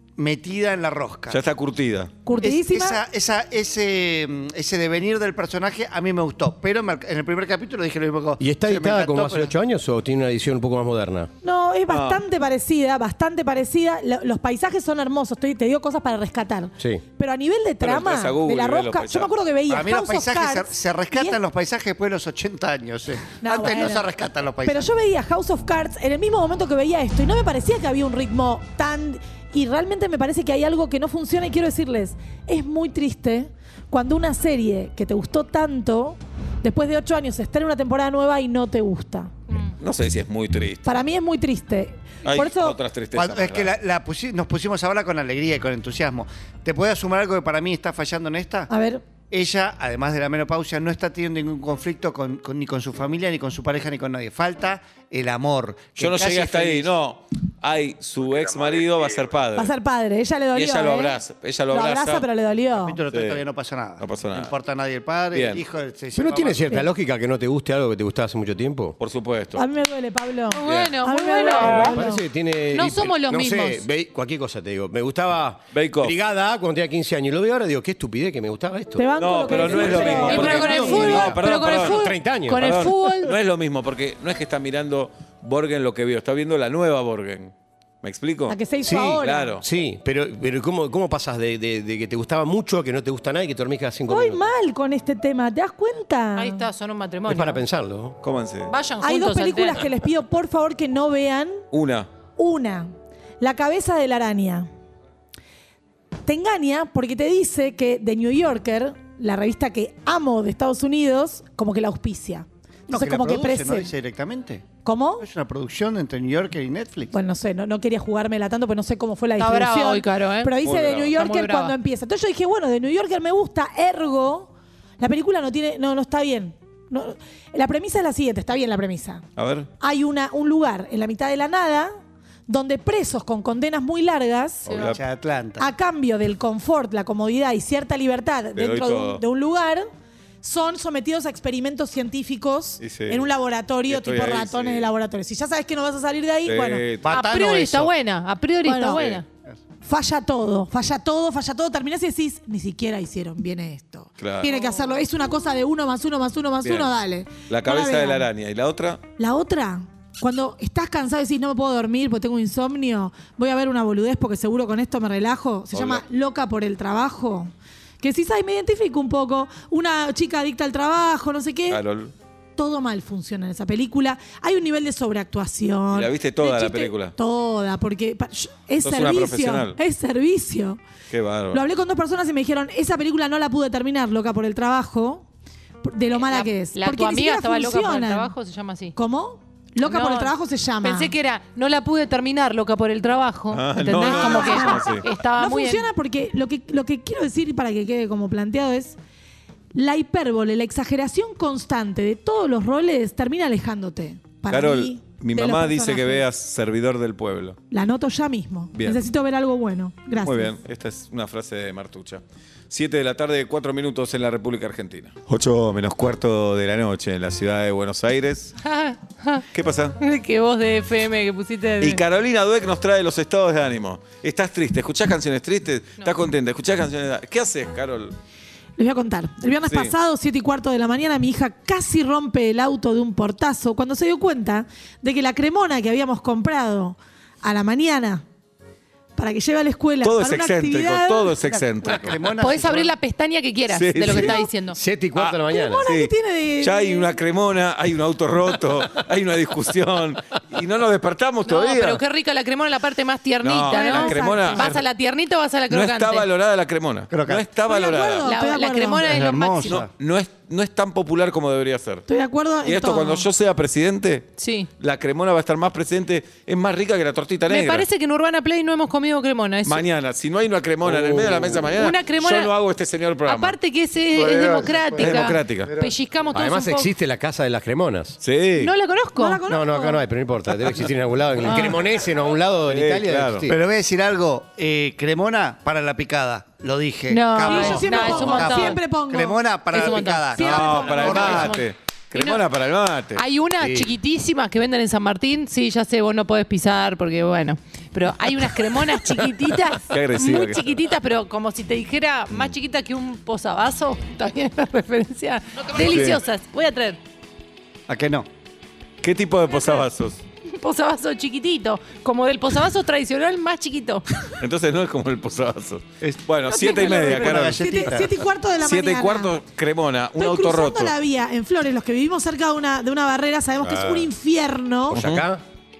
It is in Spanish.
metida en la rosca. Ya está curtida. Es- Curtidísima. esa- esa- ese, mm, ese devenir del personaje a mí me gustó. Pero me- en el primer capítulo dije lo mismo. que- ¿Y está "Che, me editada encantó, como hace pero- ocho años o tiene una edición un poco más moderna? No, Ah. es bastante parecida, bastante parecida. Lo- los paisajes son hermosos, estoy- te digo cosas para rescatar. Sí. Pero a nivel de Pero trama, entras a Google de la y ves los rosca, yo paisajes. me acuerdo que veía Para mí los House of paisajes Cards se, se y rescatan es- los paisajes después de los 80 años. eh. No, Antes no bueno. se rescatan los Pero paisajes. yo veía House of Cards en el mismo momento que veía esto y no me parecía que había un ritmo tan... Y realmente me parece que hay algo que no funciona y quiero decirles, es muy triste cuando una serie que te gustó tanto, después de ocho años, está en una temporada nueva y no te gusta. No sé si es muy triste. Para mí es muy triste. Hay Por eso, otras tristezas. Cuando- es más que la- grandes. la pusi- nos pusimos ahora con alegría y con entusiasmo. ¿Te puedo sumar algo que para mí está fallando en esta? a ver, Ella, además de la menopausia, no está teniendo ningún conflicto con- con- ni con su familia, ni con su pareja, ni con nadie. Falta el amor. Yo no El casi llegué hasta ahí, feliz. no. Ay, su ex marido va a ser padre. va a ser padre. Ella le dolió. Y ella lo ¿eh? abraza, ella lo abraza. pero le dolió. Capítulo tres Sí. todavía este no pasó nada. No pasó nada. No importa a nadie el padre, Bien. el hijo. se Pero no lleva tiene mal. cierta lógica que no te guste algo que te gustaba hace mucho tiempo. Por supuesto. A mí me duele, Pablo. Muy bueno, A mí muy me duele, bueno. Me Pablo. Parece que tiene. No y- somos los no Sé, mismos. ve- cualquier cosa te digo. Me gustaba Bake Off. Brigada A cuando tenía 15 años. Lo veo ahora y digo, qué estupidez que me gustaba esto. Te banco No, lo que pero no decís, es lo pero- mismo. Y porque- pero con el No, fútbol, no, perdón, pero con perdón. el fútbol, 30 años. con el Perdón, fútbol, No es lo mismo, porque no es que está mirando Borgen lo que vio, está viendo la nueva Borgen. ¿Me explico? La que se hizo Sí, ahora. claro. Sí, pero, pero ¿cómo, cómo pasas de, de- de que te gustaba mucho a que no te gusta nada y que te dormís cada cinco Voy minutos? mal con este tema, ¿te das cuenta? ahí está, son un matrimonio. Es para pensarlo. Cómanse. Vayan Hay dos juntos al películas tema. que les pido por favor que no vean. Una. Una, La cabeza de la araña. Te engaña porque te dice que The New Yorker, la revista que amo de Estados Unidos, como que la auspicia. No, Entonces, que como la produce, que no presen- dice directamente. ¿Cómo? Es una producción entre New Yorker y Netflix. Bueno, no sé, no, no quería jugármela tanto porque no sé cómo fue la Está distribución. brava hoy, Caro, ¿eh? Pero Muy dice de brava. New Está muy Yorker brava. cuando empieza. Entonces yo dije, bueno, de New Yorker me gusta, ergo, la película no tiene, no, no está bien. No- la premisa es la siguiente, está bien la premisa. A ver. Hay una, un lugar en la mitad de la nada donde presos con condenas muy largas, Sí, Noche de Atlanta. a cambio del confort, la comodidad y cierta libertad doy dentro de todo. un, de un lugar, son sometidos a experimentos científicos Y sí. en un laboratorio Estoy tipo ahí, ratones sí. de laboratorio. Si ya sabes que no vas a salir de ahí, Sí, bueno, A Ah, Patano priori está eso. buena, a priori está Bueno. buena. falla todo, falla todo, falla todo. Terminás y decís, ni siquiera hicieron bien esto. Claro. Tiene que hacerlo. Es una cosa de uno más uno más uno más Bien. uno, dale. La No cabeza de la vean. araña. ¿Y la otra? La otra, cuando estás cansado y decís, no me puedo dormir porque tengo insomnio, voy a ver una boludez porque seguro con esto me relajo. Se Hola. llama Loca por el Trabajo. Que decís, ay, me identifico un poco. Una chica adicta al trabajo, no sé qué. Carol. Todo mal funciona en esa película. Hay un nivel de sobreactuación. ¿Y la viste toda de la chiste- película? Toda, porque pa- yo- es Sos una profesional. servicio. Es servicio. Qué bárbaro. Lo hablé con dos personas y me dijeron, esa película no la pude terminar, Loca por el Trabajo, de lo mala Eh, La- que es. La, porque tu ni amiga siquiera estaba loca por el funcionan. trabajo, se llama así. ¿Cómo? Loca No, por el trabajo se llama. Pensé que era, no la pude terminar, loca por el trabajo. Ah, ¿Entendés? no, no, como no, que no, sí. estaba no muy. en- funciona porque lo que, lo que quiero decir para que quede como planteado es la hipérbole, la exageración constante de todos los roles termina alejándote. Para Carol, mí, mi de los mamá dice que personajes. veas Servidor del Pueblo. La noto ya mismo. Bien. Necesito ver algo bueno. Gracias. Muy bien, esta es una frase de Martucha. Siete de la tarde, cuatro minutos en la República Argentina. Ocho menos cuarto de la noche en la ciudad de Buenos Aires. ¿Qué pasa? que vos de FM que pusiste. de- Y Carolina Dueck nos trae los estados de ánimo. ¿Estás triste? ¿Escuchás canciones tristes? ¿Estás contenta? ¿Escuchás canciones? ¿Qué haces, Carol? Les voy a contar. El viernes Sí. pasado, 7 y cuarto de la mañana, mi hija casi rompe el auto de un portazo cuando se dio cuenta de que la cremona que habíamos comprado a la mañana para que lleve a la escuela Todo para es una excéntrico, actividad, todo es excéntrico. Cremona Podés se abrir llama- la pestaña que quieras Sí, de lo que sí. está diciendo. Siete y cuarto Ah, de la mañana. Cremona. que tiene de- Ya hay de- una cremona, hay un auto roto, hay una discusión. Y no nos despertamos No, todavía. pero qué rica la cremona, la parte más tiernita, No, ¿no? la cremona- ¿Vas a la tiernita o vas a la no crocante? está valorada la cremona. Crocante. No está Estoy de acuerdo. valorada. Estoy de La, la acuerdo. cremona es, Es lo hermosa. máximo. No, no es, no es tan popular como debería ser. Estoy de acuerdo. Y en esto todo. cuando yo sea presidente, Sí. la cremona va a estar más presente, es más rica que la tortita negra. Me parece que en Urbana Play no hemos comido cremona. Es Mañana, si no hay una cremona en el medio de la Oh. mesa mañana, Una cremona- yo no hago este señor programa. Aparte que es, es democrática. Es democrática. Pellizcamos todos Además un poco. existe la casa de las cremonas. Sí. No la conozco. No la No, no, acá no hay, pero no importa. Debe existir en algún lado. En el cremonese, no, a un lado en Sí, Italia. claro. Debe existir. Pero voy a decir algo. eh, cremona para la picada. Lo dije. No. Capo. Sí, yo siempre, No, es un pongo, montón. siempre pongo. Cremona para Es la un montón. picada. Siempre No, pongo. para el No, no, mate. no. Cremona para el mate. Hay unas Sí. chiquitísimas que venden en San Martín. Sí, ya sé, vos no podés pisar porque, bueno. Pero hay unas cremonas chiquititas. Qué agresiva muy que chiquititas, pero como si te dijera más chiquita que un posavasos. También la referencia. Deliciosas. Voy a traer ¿A qué no? ¿Qué tipo de posavasos? un posavasos chiquitito. Como del posavasos tradicional más chiquito. Entonces no es como el posavasos. Es- Bueno, siete y media, Una Carol. galleta. Siete, Galletita. siete y cuarto de la Siete y mañana. cuarto, cremona, un Estoy auto cruzando roto. la vía en Flores. Los que vivimos cerca de una, de una barrera sabemos que es un infierno. ¿Vos acá?